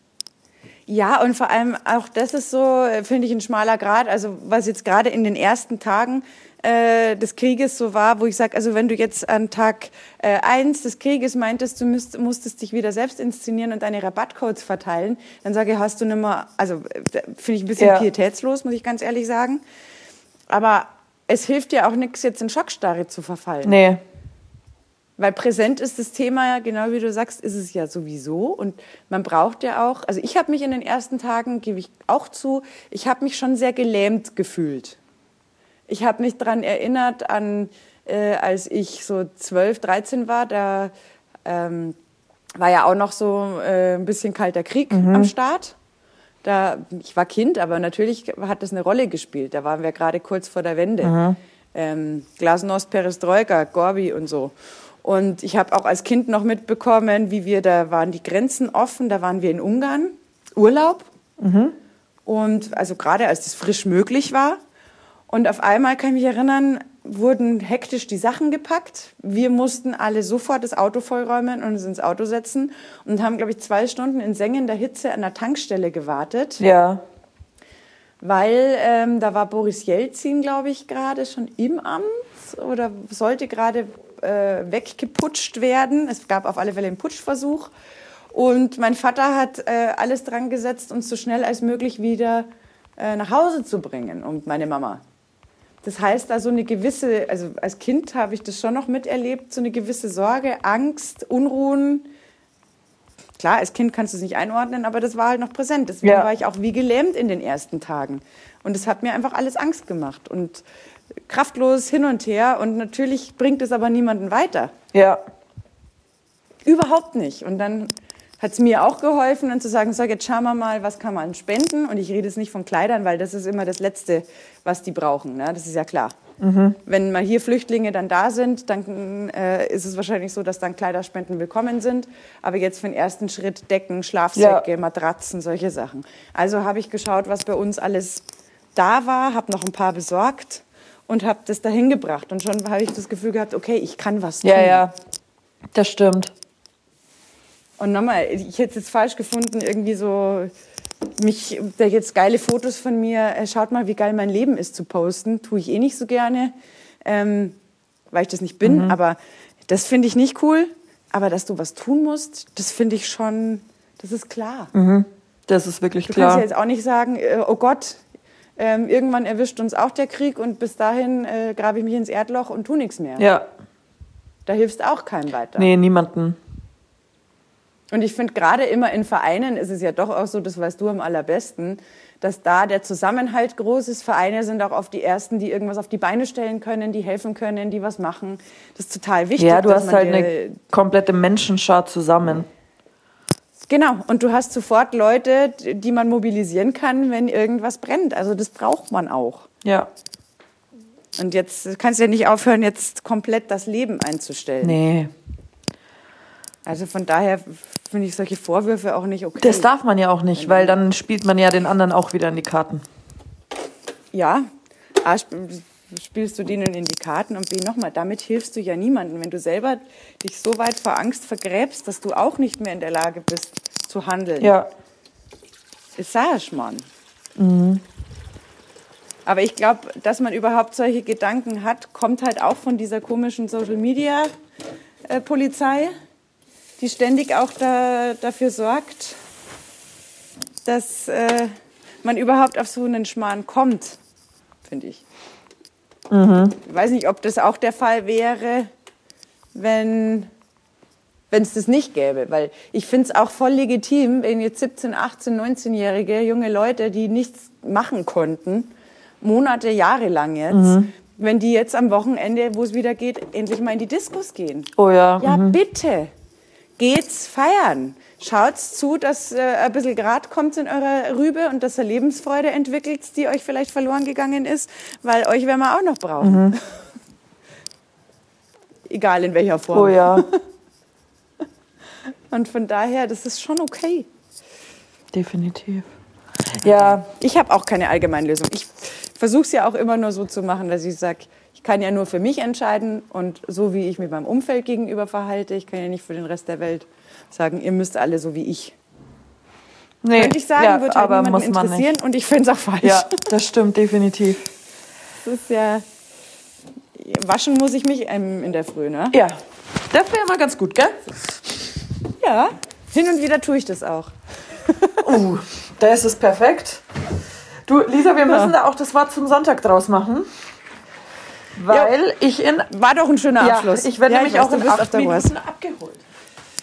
Ja, und vor allem auch das ist so, finde ich, ein schmaler Grad. Also was jetzt gerade in den ersten Tagen äh, des Krieges so war, wo ich sage, also wenn du jetzt an Tag äh, eins des Krieges meintest, du müsst, musstest dich wieder selbst inszenieren und deine Rabattcodes verteilen, dann sage ich, hast du nicht mehr, also äh, finde ich ein bisschen ja. pietätslos, muss ich ganz ehrlich sagen. Aber es hilft dir auch nichts, jetzt in Schockstarre zu verfallen. Nee. Weil präsent ist das Thema, genau wie du sagst, ist es ja sowieso. Und man braucht ja auch, also ich habe mich in den ersten Tagen, gebe ich auch zu, ich habe mich schon sehr gelähmt gefühlt. Ich habe mich daran erinnert, an, äh, als ich so 12, 13 war, da ähm, war ja auch noch so äh, ein bisschen kalter Krieg mhm. am Start. Da, ich war Kind, aber natürlich hat das eine Rolle gespielt. Da waren wir gerade kurz vor der Wende. Mhm. Ähm, Glasnost, Perestroika, Gorbi und so. Und ich habe auch als Kind noch mitbekommen, wie wir, da waren die Grenzen offen, da waren wir in Ungarn, Urlaub. Mhm. Und also gerade als das frisch möglich war, und auf einmal kann ich mich erinnern, wurden hektisch die Sachen gepackt. Wir mussten alle sofort das Auto vollräumen und uns ins Auto setzen und haben, glaube ich, zwei Stunden in sengender Hitze an der Tankstelle gewartet, Ja. weil ähm, da war Boris Jelzin, glaube ich, gerade schon im Amt oder sollte gerade äh, weggeputscht werden. Es gab auf alle Fälle einen Putschversuch. Und mein Vater hat äh, alles dran gesetzt, uns so schnell als möglich wieder äh, nach Hause zu bringen und meine Mama. Das heißt, da so eine gewisse, also als Kind habe ich das schon noch miterlebt, so eine gewisse Sorge, Angst, Unruhen. Klar, als Kind kannst du es nicht einordnen, aber das war halt noch präsent. Deswegen Ja. war ich auch wie gelähmt in den ersten Tagen. Und es hat mir einfach alles Angst gemacht und kraftlos hin und her. Und natürlich bringt es aber niemanden weiter. Ja. Überhaupt nicht. Und dann hat es mir auch geholfen, dann zu sagen, so, jetzt schauen wir mal, was kann man spenden. Und ich rede jetzt nicht von Kleidern, weil das ist immer das Letzte, was die brauchen. Ne? Das ist ja klar. Wenn mal hier Flüchtlinge dann da sind, dann äh, ist es wahrscheinlich so, dass dann Kleiderspenden willkommen sind. Aber jetzt für den ersten Schritt Decken, Schlafsäcke, Ja. Matratzen, solche Sachen. Also habe ich geschaut, was bei uns alles da war, habe noch ein paar besorgt und habe das dahin gebracht. Und schon habe ich das Gefühl gehabt, okay, ich kann was tun. Ja, ja. Das stimmt. Und nochmal, ich hätte es jetzt falsch gefunden, irgendwie so mich, da jetzt geile Fotos von mir, äh, schaut mal, wie geil mein Leben ist zu posten, tue ich eh nicht so gerne, ähm, weil ich das nicht bin. Aber das finde ich nicht cool. Aber dass du was tun musst, das finde ich schon, das ist klar. Das ist wirklich Du kannst klar. ja jetzt auch nicht sagen, äh, oh Gott, ähm, irgendwann erwischt uns auch der Krieg und bis dahin äh, grabe ich mich ins Erdloch und tu nichts mehr. Ja. Da hilfst auch keinem weiter. Nee, niemanden. Und ich finde, gerade immer in Vereinen ist es ja doch auch so, das weißt du am allerbesten, dass da der Zusammenhalt groß ist. Vereine sind auch oft die Ersten, die irgendwas auf die Beine stellen können, die helfen können, die was machen. Das ist total wichtig. Ja, du hast halt eine komplette Menschenschar zusammen. Genau, und du hast sofort Leute, die man mobilisieren kann, wenn irgendwas brennt. Also das braucht man auch. Ja. Und jetzt kannst du ja nicht aufhören, jetzt komplett das Leben einzustellen. Nee. Also von daher finde ich solche Vorwürfe auch nicht okay. Das darf man ja auch nicht, weil dann spielt man ja den anderen auch wieder in die Karten. Ja, A, sp- spielst du denen in die Karten und B, nochmal, damit hilfst du ja niemandem. Wenn du selber dich so weit vor Angst vergräbst, dass du auch nicht mehr in der Lage bist zu handeln. Ja. Ist sagst man. Aber ich glaube, dass man überhaupt solche Gedanken hat, kommt halt auch von dieser komischen Social Media äh, Polizei, die ständig auch da, dafür sorgt, dass äh, man überhaupt auf so einen Schmarrn kommt, finde ich. Ich weiß nicht, ob das auch der Fall wäre, wenn wenn es das nicht gäbe. Weil ich finde es auch voll legitim, wenn jetzt 17, 18, 19-jährige junge Leute, die nichts machen konnten, Monate, Jahre lang jetzt, wenn die jetzt am Wochenende, wo es wieder geht, endlich mal in die Diskos gehen. Oh ja. Ja, bitte. Geht's feiern. Schaut's zu, dass äh, ein bisschen Grad kommt in eurer Rübe und dass ihr Lebensfreude entwickelt, die euch vielleicht verloren gegangen ist, weil euch werden wir auch noch brauchen. Egal in welcher Form. Oh ja. Und von daher, das ist schon okay. Definitiv. Ja, Ich habe auch keine Allgemeinlösung. Ich versuche es ja auch immer nur so zu machen, dass ich sage, ich kann ja nur für mich entscheiden und so wie ich mit meinem Umfeld gegenüber verhalte, ich kann ja nicht für den Rest der Welt sagen, ihr müsst alle so wie ich. nee. Könnte ich sagen, ja, würde halt aber muss man interessieren nicht. und ich finde es auch falsch. Ja, das stimmt definitiv. Das ist ja, waschen muss ich mich ähm, in der Früh, ne? Ja, das wäre mal ganz gut, gell? Ja, hin und wieder tue ich das auch. Uh, das ist perfekt. Du, Lisa, wir müssen da auch das Wort zum Sonntag draus machen. Weil ich in. War doch ein schöner Ja, Abschluss. ich werde Ja, nämlich weiß, auch du in acht. Minuten abgeholt.